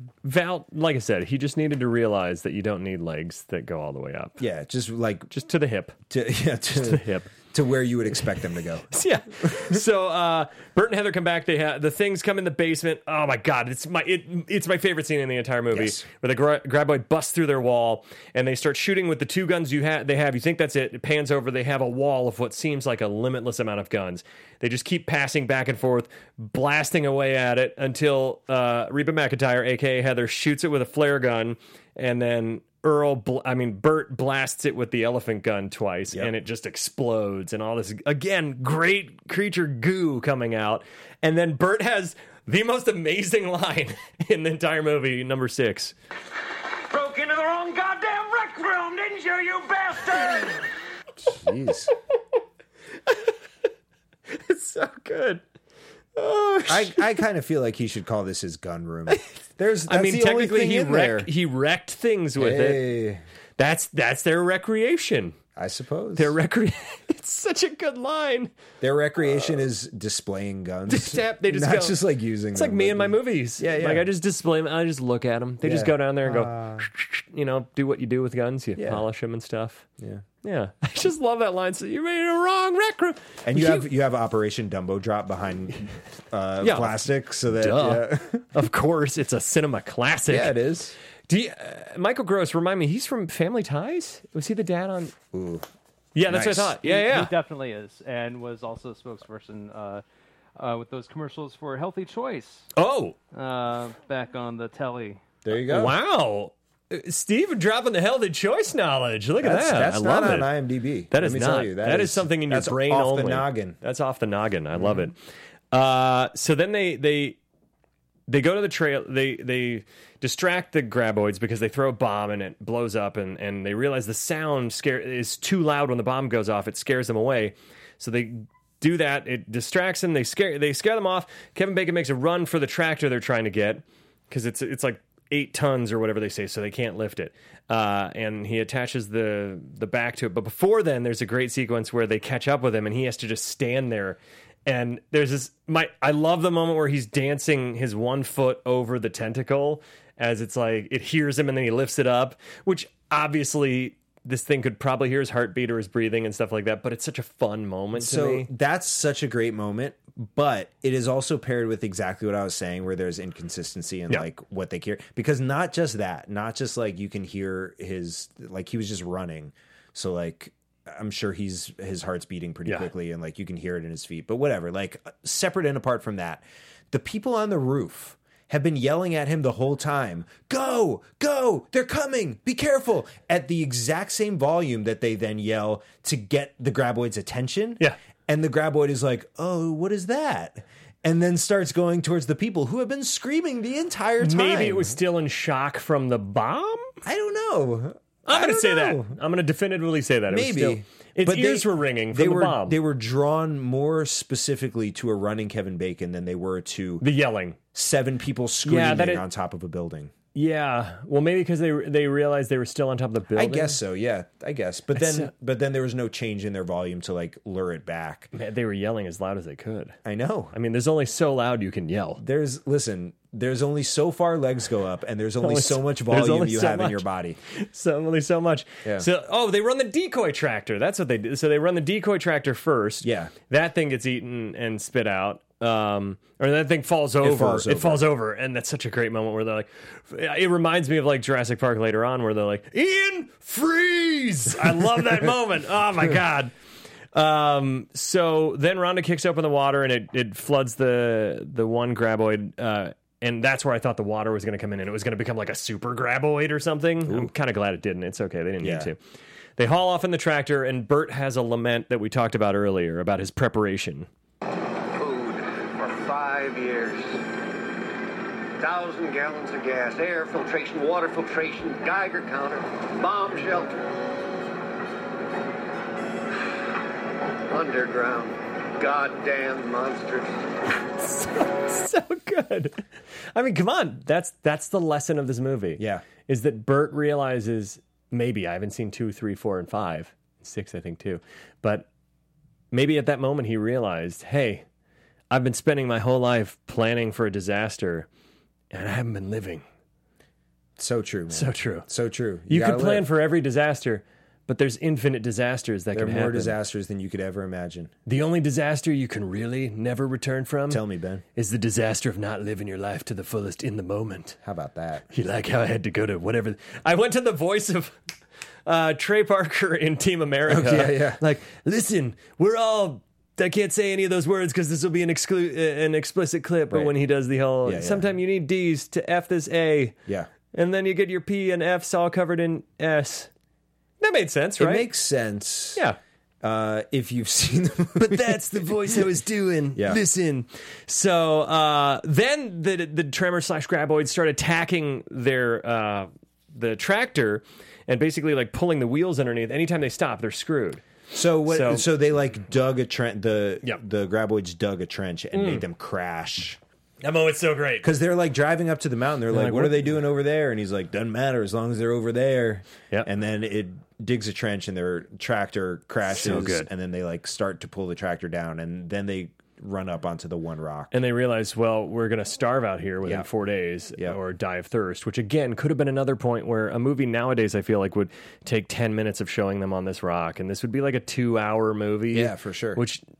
Val, like I said, he just needed to realize that you don't need legs that go all the way up, Yeah, just like just to the hip. to yeah to, the hip. to where you would expect them to go. yeah. So uh, Bert and Heather come back. They ha- the things come in the basement. Oh my god, it's my it, it's my favorite scene in the entire movie Yes. where the gra- graboid busts through their wall and they start shooting with the two guns you ha- they have. You think that's it? It pans over. They have a wall of what seems like a limitless amount of guns. They just keep passing back and forth, blasting away at it until uh, Reba McIntyre, aka Heather, shoots it with a flare gun, and then. Earl, bl- I mean Bert, blasts it with the elephant gun twice, and it just explodes, and all this again, great creature goo coming out, and then Bert has the most amazing line in the entire movie, number six. Broke into the wrong goddamn rec room, didn't you, you bastard? Jeez, So good. I I kind of feel like he should call this his gun room. There's that's I mean, the only technically, thing he in there. wrecked, he wrecked things with it. Hey, That's that's their recreation. I suppose Their recre. it's such a good line. Their recreation is displaying guns. Just tap- they just not go- just like using. It's like them, me but- and my movies. Yeah, yeah. Like I just display them. I just look at them. They just Yeah. Ah. go down there and go, you know, do what you do with guns. You polish them and stuff. Yeah. Yeah. I just love that line. So you made a wrong rec room. And you have you have Operation Dumbo Drop behind uh, Yeah. plastic, so that Duh. yeah. of course, it's a cinema classic. yeah, it is. Do you, uh, Michael Gross, remind me, he's from Family Ties? Was he the dad on. Ooh. Yeah, that's Nice. what I thought. He- Yeah, He yeah. definitely is, and was also a spokesperson uh, uh, with those commercials for Healthy Choice Oh, uh, back on the telly. There you go. wow. Uh, Steve dropping the healthy choice knowledge. Look at That's, that. that's I not love on it. IMDb. That Let is me not. Tell you, that is, something in your that's brain off only. the noggin. Mm-hmm. That's off the noggin. I love it. Uh, so then they they they go to the trail. They they distract the graboids because they throw a bomb and it blows up, and and they realize the sound scare is too loud when the bomb goes off. It scares them away, so they. Do that. It distracts them. They scare. They scare them off. Kevin Bacon makes a run for the tractor they're trying to get because it's it's like eight tons or whatever they say, so they can't lift it. Uh, and he attaches the the back to it. But before then, there's a great sequence where they catch up with him, and he has to just stand there. And there's this my I love the moment where he's dancing his one foot over the tentacle as it's like it hears him, and then he lifts it up, which obviously. This thing could probably hear his heartbeat or his breathing and stuff like that, but it's such a fun moment to So me. that's such a great moment, but it is also paired with exactly what I was saying, where there's inconsistency in Yeah. like what they hear. Because not just that, not just like you can hear his like he was just running, so like I'm sure he's his heart's beating pretty Yeah. quickly, and like you can hear it in his feet. But whatever, like separate and apart from that, the people on the roof. Have been yelling at him the whole time. Go, go! They're coming! Be careful! At the exact same volume that they then yell to get the graboid's attention. Yeah. And the graboid is like, oh, what is that? And then starts going towards the people who have been screaming the entire time. Maybe it was still in shock from the bomb. I don't know. I'm I going to don't say that. know. I'm going to definitively say that. It was Maybe. still- its But ears were ringing from they the were, bomb. They were drawn more specifically to a running Kevin Bacon than they were to the yelling. seven people screaming that it- on top of a building. Yeah. Well, maybe because they they realized they were still on top of the I building. guess so, yeah. I guess. But then but then there was no change in their volume to like lure it back. Man, they were yelling as loud as they could. I know. I mean, there's only so loud you can yell. There's listen, there's only so far legs go up and there's only, Only so- so much there's volume only you so have much. in your body. So only so much. Yeah. So oh, they run the decoy tractor. That's what they do. So they run the decoy tractor first. Yeah. That thing gets eaten and spit out. Um, or that thing falls over. falls It over. falls over, and that's such a great moment where they're like, it reminds me of like Jurassic Park later on, where they're like, Ian, freeze! I love that moment. Oh my god. Um, so then Rhonda kicks open the water and it, it floods the the one graboid uh, And that's where I thought the water was going to come in and it was going to become like a super graboid or something. I'm kind of glad it didn't. It's okay. They didn't Yeah. need to. They haul off in the tractor, and Bert has a lament that we talked about earlier about his preparation. food for five years. Thousand gallons of gas, air filtration, water filtration, Geiger counter, bomb shelter. Underground. Goddamn monsters. so good. I mean, come on. That's that's the lesson of this movie. Yeah. Is that Bert realizes maybe I haven't seen two, three, four, and five. Six, I think too. But maybe at that moment he realized, hey, I've been spending my whole life planning for a disaster and I haven't been living. So true, man. So true. So true. You, gotta could plan live. for every disaster, but there's infinite disasters that There are can more happen. disasters than you could ever imagine. the only disaster you can really never return from Tell me, Ben. is the disaster of not living your life to the fullest in the moment. How about that? You like how I had to go to whatever? I went to the voice of uh, Trey Parker in Team America. Oh, yeah, yeah. Like, listen, we're all. I can't say any of those words because this will be an exclu- uh, an explicit clip. But Right. when he does the whole, Yeah, yeah. sometime you need D's to F this A, Yeah. and then you get your P and F's all covered in S. That made sense, right? It makes sense. yeah. Uh, if you've seen the movie. But that's the voice I was doing. Yeah. Listen. So uh, then the the tremor slash graboids start attacking their uh, the tractor and basically like pulling the wheels underneath. Anytime they stop, they're screwed. So what? So- So, they like dug a trench. The Yep. the graboids dug a trench and Mm. made them crash That moment's so great. because they're like driving up to the mountain. They're like, like, "What are "What?" they doing over there?" And he's like, "Doesn't matter as long as they're over there." Yep. And then it digs a trench and their tractor crashes. So good. And then they like start to pull the tractor down and then they run up onto the one rock. And they realize, well, we're going to starve out here within Yeah. four days Yeah. or die of thirst, which again could have been another point where a movie nowadays I feel like would take 10 minutes of showing them on this rock. And this would be like a two hour movie. Yeah, for sure. Which